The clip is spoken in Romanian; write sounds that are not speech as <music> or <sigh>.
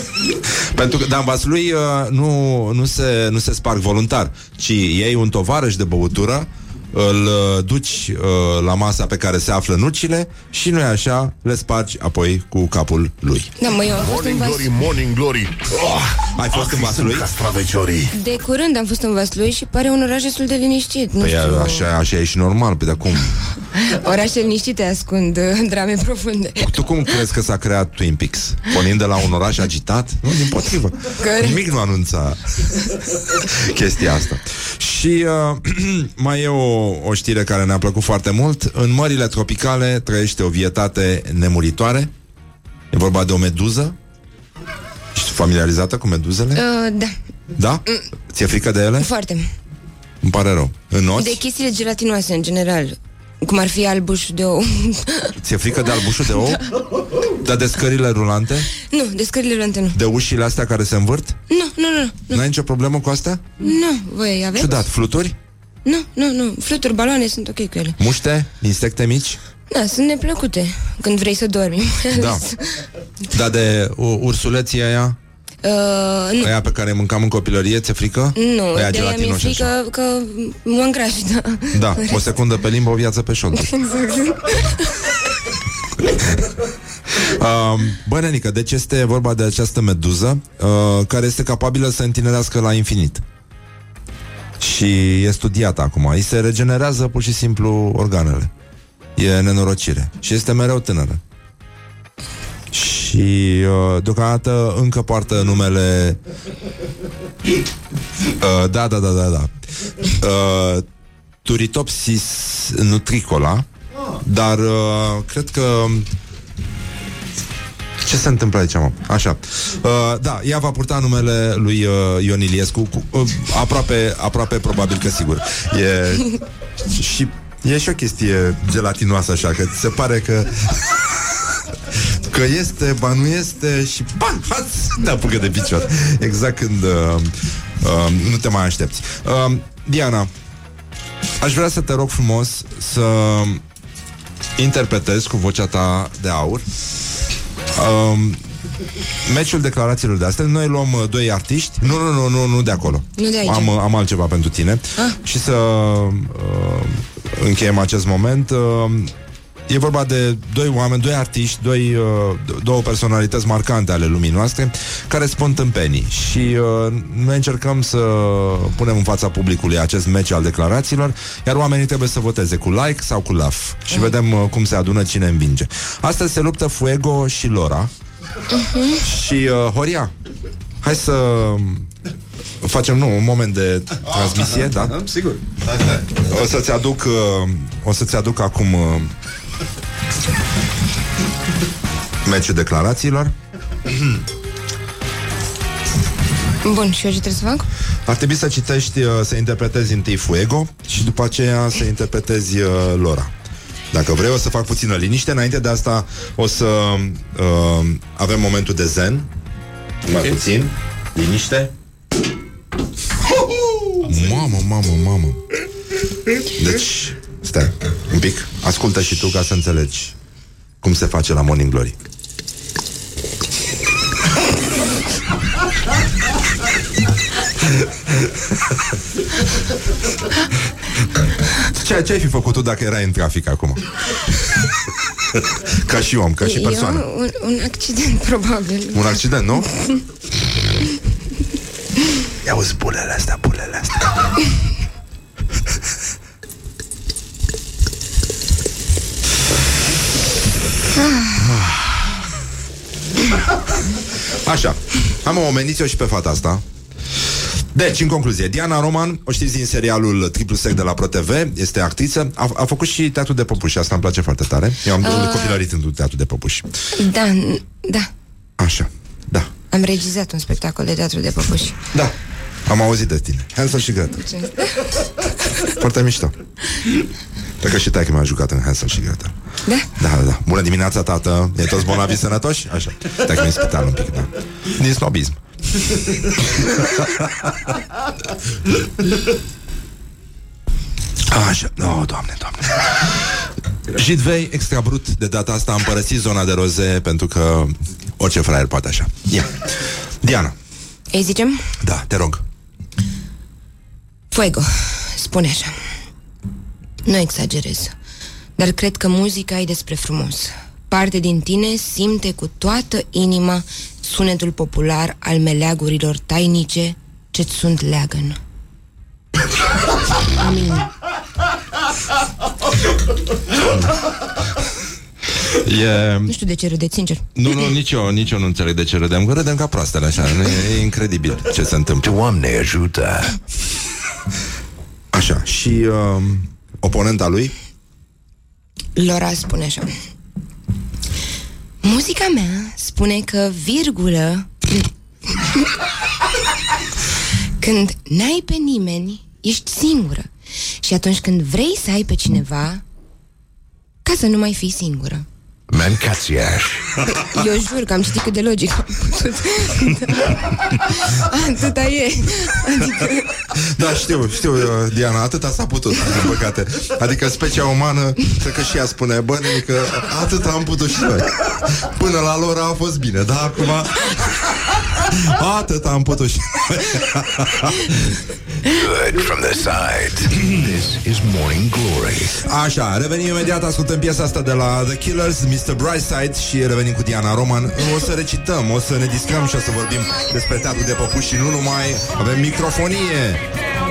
Pentru că, dar în vaslui uh, nu, nu, se, nu se sparg voluntar, ci iei un tovarăș de băutură, îl uh, duci uh, la masa pe care se află nucile și nu așa, le spargi apoi cu capul lui. Da, mă, eu am fost în Morning Vas... glory, morning glory oh, Ai fost în acri Vaslui? sunt castraveciorii De curând am fost în Vaslui și pare un oraș destul de liniștit. Nu Păi știu. așa, așa e și normal, pe de acum. Orașe liniștite ascund uh, drame profunde. Tu cum crezi că s-a creat Twin Peaks? Pornind de la un oraș agitat? Nu, din potrivă. Corect. Nimic nu anunța chestia asta. Și uh, <clears throat> mai e o, o știre care ne-a plăcut foarte mult. În mările tropicale trăiește o vietate nemuritoare. E vorba de o meduză. Ești familiarizată cu meduzele? Uh, da, Da? Ți-e frică de ele? foarte. Îmi pare rău. În oți? De chestiile gelatinoase, în general. Cum ar fi albușul de ou. <laughs> Ți-e frică de albușul de ou? Dar de scările rulante? nu, de scările rulante nu. De ușile astea care se învârt? Nu, nu, nu. Nu, N-ai nicio problemă cu astea? nu. voi aveți? Ciudat, fluturi? Nu, nu, nu. Fluturi, baloane sunt ok cu ele. Muște? Insecte mici? Da, sunt neplăcute când vrei să dormi. Da. <laughs> Dar de u- ursuleții aia? Uh, nu. Aia pe care îi mâncam în copilărie, ți-e frică? Nu, Aia de aia mi-e gelatinoși așa. frică că mă îngraș, da. Da, <laughs> o secundă pe limbă, o viață pe șoldă. <laughs> <laughs> Uh, bă, nenică, deci este vorba de această meduză uh, care este capabilă să întinerească la infinit. Și e studiată acum. Îi se regenerează pur și simplu organele. E nenorocire. Și este mereu tânără. Și uh, deocamdată încă poartă numele uh, Da, da, da, da, da uh, Turritopsis nutricola Dar uh, cred că ce se întâmplă aici, mă? Așa. Uh, da, ea va purta numele lui uh, Ion Iliescu, cu, uh, aproape, aproape probabil că sigur. E, și e și o chestie gelatinoasă așa, că ți se pare că Că este, ba nu este și ba, haț, <laughs> ne apucă de picior. Exact când uh, uh, nu te mai aștepți. Uh, Diana, aș vrea să te rog frumos să interpretezi cu vocea ta de aur uh, meciul declarațiilor de astăzi. Noi luăm uh, doi artiști. Nu, nu, nu, nu, nu de acolo. Nu de aici. Am, uh, am altceva pentru tine. Ah. Și să uh, încheiem acest moment. Uh, E vorba de doi oameni, doi artiști, doi, uh, două personalități marcante ale lumii noastre care spun tâmpenii și uh, noi încercăm să punem în fața publicului acest meci al declarațiilor, iar oamenii trebuie să voteze cu like sau cu love și vedem uh, cum se adună cine învinge. Astăzi se luptă Fuego și Lora și uh, Horia. Hai să facem, nu, un moment de transmisie, da? Sigur. O să-ți aduc uh, O să-ți aduc acum uh, Meciul declarațiilor. Bun, și eu ce trebuie să fac? Ar trebui să citești uh, Să interpretezi întâi Fuego Și după aceea să interpretezi uh, Lora. Dacă vrei o să fac puțină liniște. Înainte de asta o să uh, Avem momentul de zen. Mai okay. puțin. Liniște. Mamă, mamă, mamă. Deci Stai, un pic. Ascultă și tu ca să înțelegi Cum se face la Morning Glory Ce, ce ai fi făcut tu dacă erai în trafic acum? ca și om, ca și persoană Eu, un, un accident, probabil. Un accident, nu? <laughs> Ia uzi bulele astea, bulele astea Așa, am omenit-o și pe fata asta deci, în concluzie, Diana Roman, o știți din serialul Triplu Sec de la ProTV, este actriță, a, a făcut și teatru de păpuși, asta îmi place foarte tare. Eu am uh... copilărit într-un teatru de păpuși. Da, n- da. Așa, da, Am regizat un spectacol de teatru de păpuși. da, am auzit de tine. Hansel și Gretel. Foarte mișto. Cred că și taică mi-a jucat în Hansel și Gretel. Da? Da, da, da. Bună dimineața, tată. E toți bolnavi sănătoși? Așa. Taică mi spital un pic, da. Din snobism. <laughs> Așa. Oh, doamne, doamne. Jidvei, extra brut, de data asta am părăsit zona de roze pentru că orice fraier poate așa. Ia. Diana. Ei zicem? Da, te rog. Fuego, spune așa. Nu exagerez, dar cred că muzica e despre frumos. Parte din tine simte cu toată inima sunetul popular al meleagurilor tainice ce-ți sunt leagăn. Amin. E... Nu știu de ce râdeți, sincer. Nu, nu, nici eu, nici eu nu înțeleg de ce râdem. Că râdem ca proastele așa. E, e incredibil ce se întâmplă. Doamne ajută! Așa, și uh, oponenta lui? Lora spune așa. Muzica mea spune că virgulă <laughs> când n-ai pe nimeni, ești singură. Și atunci când vrei să ai pe cineva, ca să nu mai fii singură. Mancațiaș. Eu jur că am citit cât de logic am putut. Atâta e. Adică, Da, știu, știu, uh, Diana, atâta s-a putut, din păcate. Adică specia umană, cred că și ea spune, bă, că atâta am putut și noi. Până la lor a fost bine, dar acum... Atât am putut și noi. Good from the sides. This is Morning Glory. Așa, revenim imediat, ascultăm piesa asta de la The Killers, Mr. Brightside și revenim cu Diana Roman. O să recităm, o să ne distrăm și o să vorbim despre teatru de păpuși și nu numai. Avem microfonie.